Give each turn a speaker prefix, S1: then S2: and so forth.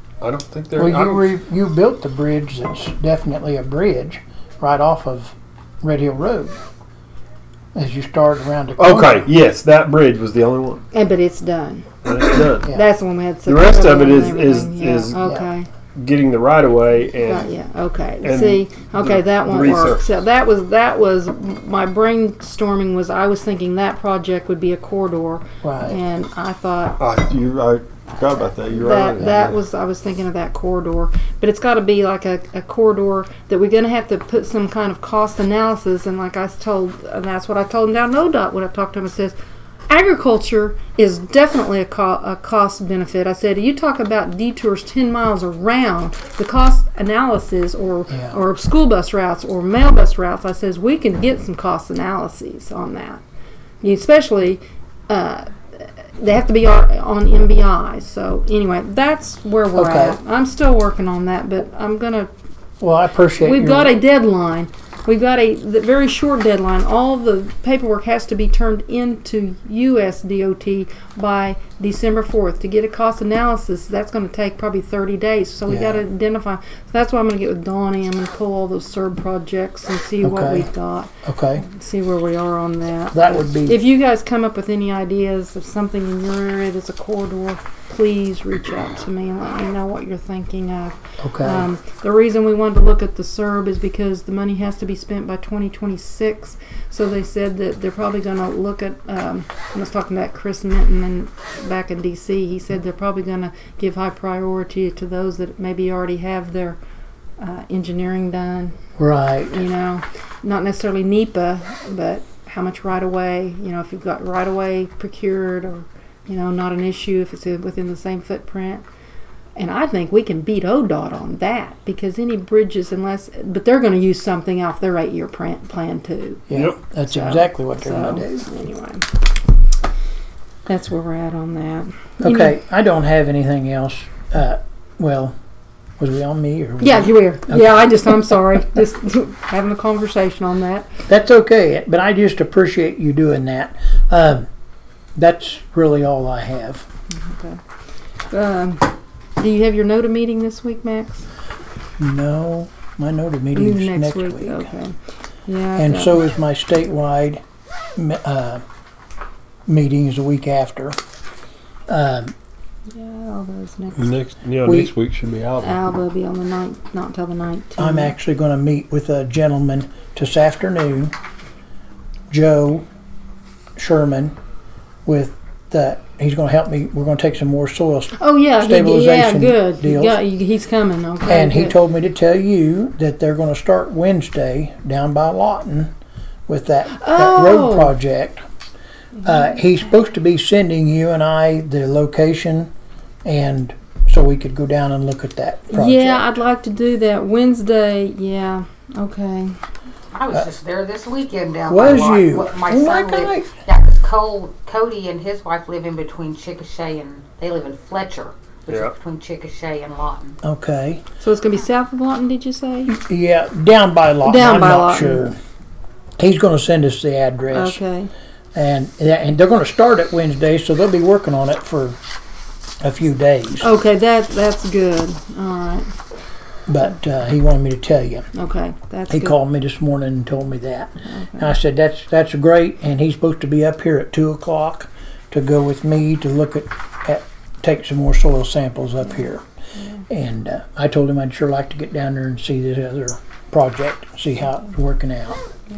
S1: I don't think there.
S2: Well,
S1: I
S2: you
S1: don't-
S2: re, you built the bridge that's definitely a bridge right off of Red Hill Road as you start around the corner.
S1: okay, yes, that bridge was the only one.
S3: Eh, but it's done.
S1: That's done.
S2: Yeah.
S3: That's the one we had.
S1: The rest of it is-
S3: and
S1: is-
S3: everything. yeah.
S1: is-
S3: okay.
S1: Getting the right of way and
S3: Got ya. Okay.
S1: and
S3: See. Okay,
S1: the-
S3: that
S1: the
S3: won't work. So
S1: resurface.
S3: that was that was my brainstorming was I was thinking that project would be a corridor,
S2: Right.
S3: and I thought
S1: Ah, you, I forgot about that. You're right.
S3: that that was I was thinking of that corridor, but it's got to be like a, a corridor that we're going to have to put some kind of cost analysis. And like I was told, and that's what I told him down at ODOT when I talked to him. I says agriculture is definitely a, co- a cost benefit. I said you talk about detours ten miles around the cost analysis or
S2: Yeah.
S3: or school bus routes or mail bus routes. I says we can get some cost analyses on that, You- especially Uh, they have to be on on MBI. So anyway, that's where we're
S2: Okay.
S3: at. I'm still working on that, but I'm gonna.
S2: Well, I appreciate
S3: We've
S2: your-
S3: got a deadline. We've got a the very short deadline. All the paperwork has to be turned into US DOT by December 4th to get a cost analysis. That's going to take probably 30 days. So we
S2: Yeah.
S3: got to identify. So that's why I'm going to get with Donnie. I'm going to pull all those SERB projects and see what
S2: Okay.
S3: we've got
S2: Okay.
S3: see where we are on that.
S2: That would be-
S3: If you guys come up with any ideas of something in your area that's a corridor, please reach out to me and let me know what you're thinking of.
S2: Okay.
S3: Um, the reason we wanted to look at the SERB is because the money has to be spent by 2026. So they said that they're probably going to look at. Um, I was talking about Chris Minton and back in D.C. He said they're probably going to give high priority to those that maybe already have their uh, engineering done
S2: right.
S3: you know, not necessarily NEPA, but how much right of way, you know, if you've got right of way procured or, you know, not an issue if it's within the same footprint. And I think we can beat ODOT on that because any bridges, unless, but they're going to use something off their eight year plan, plan too.
S2: Yeah,
S1: Yep.
S2: That's
S3: So-
S2: exactly what they're
S3: So,
S2: going to do.
S3: anyway, that's where we're at on that. You know-
S2: Okay. I don't have anything else. Uh, well, was we on me or? was
S3: yeah,
S2: it-
S3: you were. Yeah, I just, I'm sorry. Just having a conversation on that.
S2: That's okay. But I just appreciate you doing that. Um, that's really all I have.
S3: Um, do you have your NOTA meeting this week, Max?
S2: No, my NOTA
S3: I mean,
S2: meeting is next, week.
S3: Okay. Yeah.
S2: And
S3: that-
S2: so is my statewide me- uh, meeting is a week after. Um,
S3: Yeah, all those next.
S1: next. Yeah,
S2: We-
S1: next week should be out.
S3: Alba will be on the ninth, not till the nineteenth.
S2: I'm actually going to meet with a gentleman this afternoon, Joe Sherman, with the, he's going to help me, we're going to take some more soil. s-
S3: Oh yeah, he, yeah,
S2: stabilization
S3: good. You
S2: deals.
S3: got- you- he's coming. Okay.
S2: And he
S3: good.
S2: told me to tell you that they're going to start Wednesday down by Lawton with that, that
S3: Oh.
S2: road project. Uh, he's supposed to be sending you and I the location, and so we could go down and look at that project.
S3: Yeah, I'd like to do that Wednesday. Yeah. Okay.
S4: I was just there this weekend down
S2: Was
S4: by Lot-
S2: you?
S4: what My
S2: Oh, my
S4: son live-
S2: gosh.
S4: Yeah, 'cause Cole, Cody and his wife live in between Chickasha and, they live in Fletcher, which
S1: Yeah.
S4: is between Chickasha and Lawton.
S2: Okay.
S3: So it's gonna be south of Lawton, did you say?
S2: Yeah, down by Lawton.
S3: Down
S2: I'm
S3: by
S2: not
S3: Lawton.
S2: sure. He's going to send us the address,
S3: Okay.
S2: and yeah, and they're going to start it Wednesday, so they'll be working on it for a few days.
S3: Okay. That that's good. All right.
S2: But uh, he wanted me to tell you.
S3: Okay. That's
S2: He
S3: good.
S2: called me this morning and told me that. And I said, "That's that's great." And he's supposed to be up here at two o'clock to go with me to look at, at take some more soil samples up here. And uh, I told him I'd sure like to get down there and see this other project, see how it's working out.